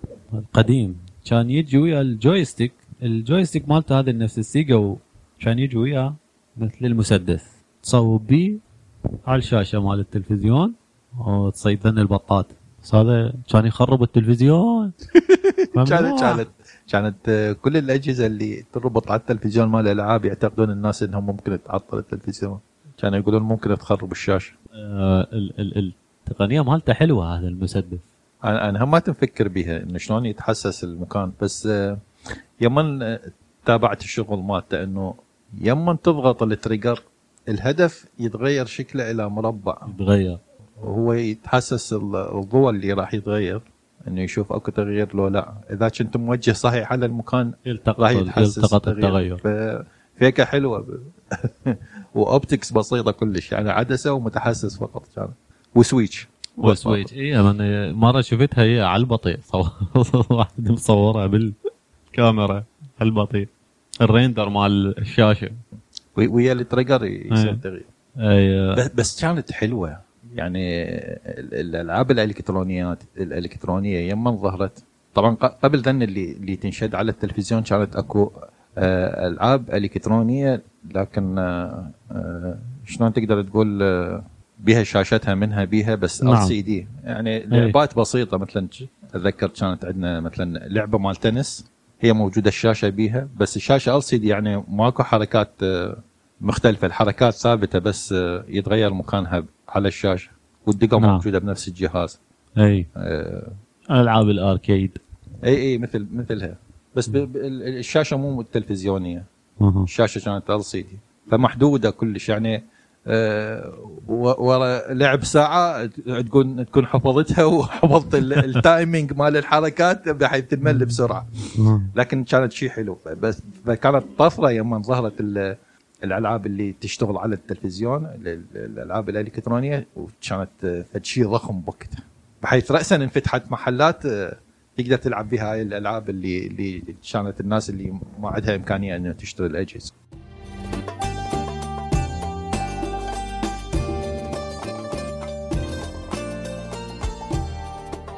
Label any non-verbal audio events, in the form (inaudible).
القديم كان يجي ويا الجويستيك. الجويستيك مالته هذا نفس السيجا وكان يجي وياه مثل المسدس. تصوب بيه على الشاشة مال التلفزيون وتصيدن البطات بس هذا كان يخرب التلفزيون. (laughs) كانت. كانت كانت آه، كل الأجهزة اللي تربط على التلفزيون مال الألعاب يعتقدون الناس إنهم ممكن تعطل التلفزيون. كانوا يقولون ممكن تخرب الشاشة. آه، ال- ال- التقنيه مالته حلوة هذا المسدس؟ أنا هم ما تنفكر بها إنه شلون يتحسس المكان بس آه، يمن آه، تابعت الشغل مالته إنه يمن تضغط التريجر الهدف يتغير شكله إلى مربع. يتغير. وهو يتحسس ال- الضوء اللي راح يتغير إنه يشوف أكو تغيير لو لا. إذا كنت موجه صحيح على المكان يلتقط راح يتحسس يلتقط التغير. ف- فيكة حلوة. (laughs) وأوبتكس بسيطة كلش يعني عدسة ومتحسس فقط كان. وسويتش. وسويتش اي أنا مرة شفتها هي على البطيء. صور- (laughs) واحد مصورها بالكاميرا على البطيء. الريندر مال الشاشة. وي- ويا التريجر يصير. تغيير أي بس- بس كانت حلوة. يعني ال- الألعاب الالكترونيات الإلكترونية يما ظهرت طبعا ق- قبل ذن اللي اللي تنشد على التلفزيون كانت أكو آه، ألعاب إلكترونية. لكن آه، آه، شلون تقدر تقول بها شاشتها منها بيها بس نعم. ال سي دي يعني لعبات بسيطة مثلا أتذكر كانت عندنا مثلا لعبة مال تنس هي موجودة الشاشة بيها بس الشاشة ال سي دي يعني ماكو حركات آه، مختلفة. الحركات ثابتة بس آه، يتغير مكانها على الشاشة والدقم نعم. موجودة بنفس الجهاز. اي آه، ألعاب الأركيد. اي اي مثل مثلها. بس الشاشة مو التلفزيونيه أها. الشاشة كانت ال سي دي فمحدودة كلش. يعني ورا لعب ساعة تكون تكون حفظتها وحفظت ال- التايمينج مال الحركات بحيث تمل بسرعة. لكن كانت شيء حلو. بس فكانت طفرة يوم ظهرت ال- الألعاب اللي تشتغل على التلفزيون ال- ال- الألعاب الإلكترونية وكانت شيء ضخم بوقتها. بحيث راسا انفتحت محلات تقدر تلعب بها هاي الألعاب اللي اللي كانت الناس اللي ما عندها إمكانية إنها تشتري الأجهزة.